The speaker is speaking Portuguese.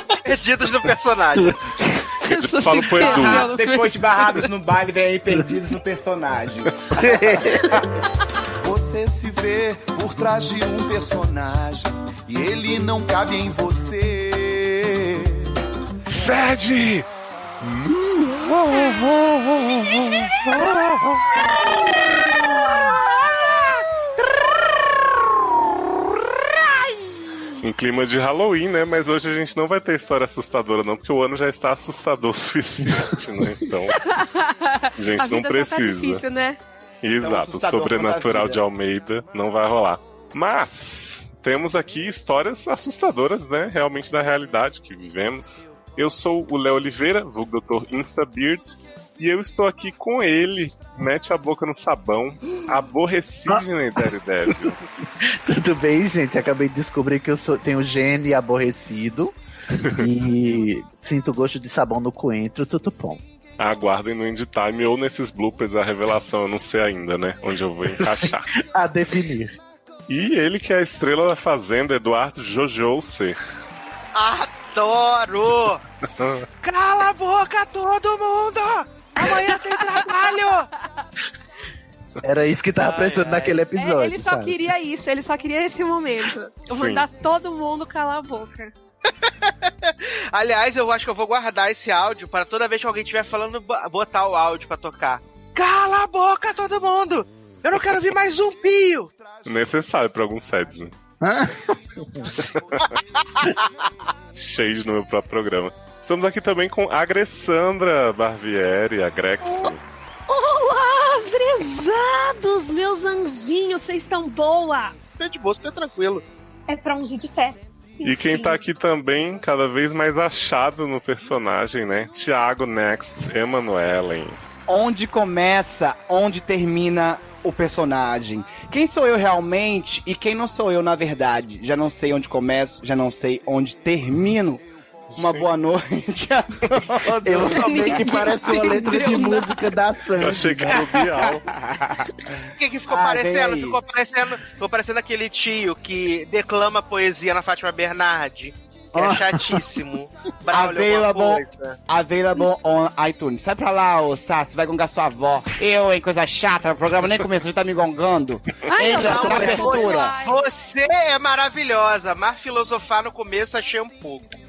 Perdidos no personagem. Isso falo se pro Edu. ferrar no Depois de barrados no baile, vem aí perdidos no personagem. Você se vê por trás de um personagem e ele não cabe em você. Sede! Em um clima de Halloween, né? Mas hoje a gente não vai ter história assustadora, não, porque o ano já está assustador o suficiente, né? Então, a gente A não vida só tá precisa. difícil, né? Exato, assustador quanto a sobrenatural vida. de Almeida não vai rolar. Mas temos aqui histórias assustadoras, né? Realmente da realidade que vivemos. Eu sou o Léo Oliveira, vulgo Dr. Instabeard, e eu estou aqui com ele, mete a boca no sabão, aborrecidinho em Daredevil. Tudo bem, gente? Acabei de descobrir que eu sou, tenho gene aborrecido. e sinto gosto de sabão no coentro, tudo bom. Aguardem no End Time ou nesses bloopers a revelação, eu não sei ainda, né? Onde eu vou encaixar. A definir. e ele que é a estrela da Fazenda, Eduardo Jojo Ser. Adoro! Cala a boca, todo mundo! Amanhã tem trabalho! Era isso que tava precisando naquele É, episódio. ele só sabe? queria isso, ele só queria esse momento. Eu vou Sim. Mandar todo mundo calar a boca. Aliás, eu acho que eu vou guardar esse áudio para toda vez que alguém estiver falando, bo- botar o áudio pra tocar. Cala a boca, todo mundo! Eu não quero ouvir mais um pio! Necessário pra alguns sets, né? Hã? shade no meu próprio programa. Estamos aqui também com a Agressandra Barbieri, a Grex. Olá, vrezados, meus anjinhos, vocês estão boa? Fica de boa, fica tranquilo. É pra ungir de pé. E quem tá aqui também, cada vez mais achado no personagem, né? Thiago Next, Emanuelen. Onde começa, onde termina o personagem. Quem sou eu realmente e quem não sou eu na verdade. Já não sei onde começo, já não sei onde termino. Uma boa noite a todos. Eu também que parece uma letra de Entendeu, né? música da Eu Sandy. achei que era o Bial. O que, que ficou Ah, parecendo? vem aí. Ficou parecendo, ficou parecendo aquele tio que declama poesia na Fátima Bernardi. Que é Ah. chatíssimo. Barulho, Available. alguma coisa. Available on iTunes. Sai pra lá, ô Sassi, vai gongar sua avó. Eu, hein, coisa chata, o programa nem começou, já tá me gongando. Ai, Entra, não, só na abertura. Você é maravilhosa, mas filosofar no começo achei um pouco.